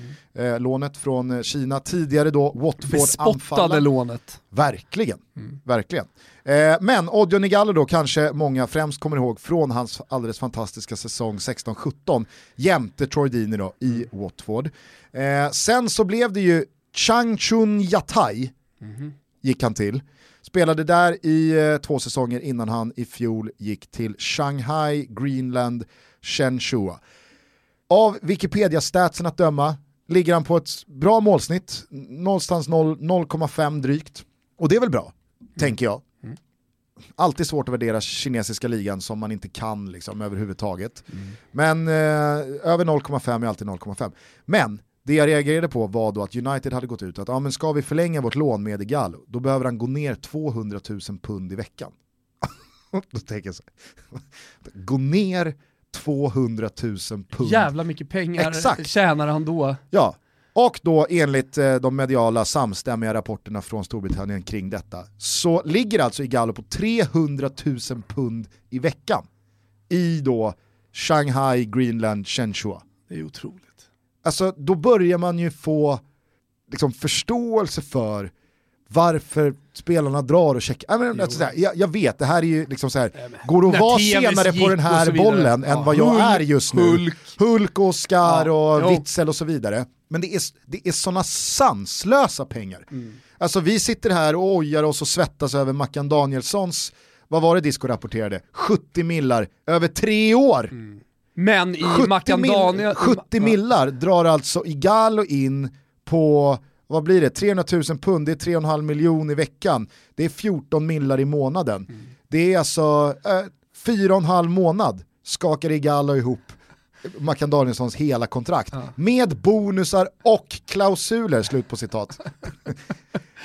eh, lånet från eh, Kina, tidigare då Bespottade Watford-anfallare. lånet. Verkligen, verkligen. Eh, men Odion Igalo då kanske många främst kommer ihåg från hans alldeles fantastiska säsong 16-17 jämte Troy Deeney då i Watford. Eh, sen så blev det ju Chang Chun Yatai gick han till. Spelade där i eh, två säsonger innan han i fjol gick till Shanghai, Greenland, Shenzhou. Av Wikipedia-statsen att döma ligger han på ett bra målsnitt, någonstans 0 0,5 drygt. Och det är väl bra, tänker jag. Alltid svårt att värdera kinesiska ligan som man inte kan liksom, överhuvudtaget. Men eh, över 0,5 är alltid 0,5. Men det jag reagerade på var då att United hade gått ut att ja, men ska vi förlänga vårt lån med Igalo, då behöver han gå ner 200 000 pund i veckan. då tänker jag så gå ner 200 000 pund. Jävla mycket pengar Exakt. tjänar han då. Ja, och då enligt eh, de mediala samstämmiga rapporterna från Storbritannien kring detta så ligger alltså Igalo på 300 000 pund i veckan i då Shanghai, Greenland, Shenzhou. Det är otroligt. Alltså då börjar man ju få liksom, förståelse för varför spelarna drar och checkar. Jag, alltså, såhär, jag, jag vet, det här är ju liksom såhär, går att När vara senare på den här så bollen Ja, än vad jag Hulk, är just nu. Hulk. Hulk, Oscar Ja, och jo. Witzel och så vidare. Men det är, det är sådana sanslösa pengar. Mm. Alltså vi sitter här och ojar oss och svettas över Mackan Danielssons, vad var det Disco rapporterade? 70 millar över tre år. Men i 70, Mackan mil, Daniel... 70 millar drar alltså Igalo in på, vad blir det, 300 000 pund, det är 3,5 miljoner i veckan. Det är 14 millar i månaden. Det är alltså eh, 4,5 månad skakar Igalo ihop Mackan Danielssons hela kontrakt. Med bonusar och klausuler, slut på citat.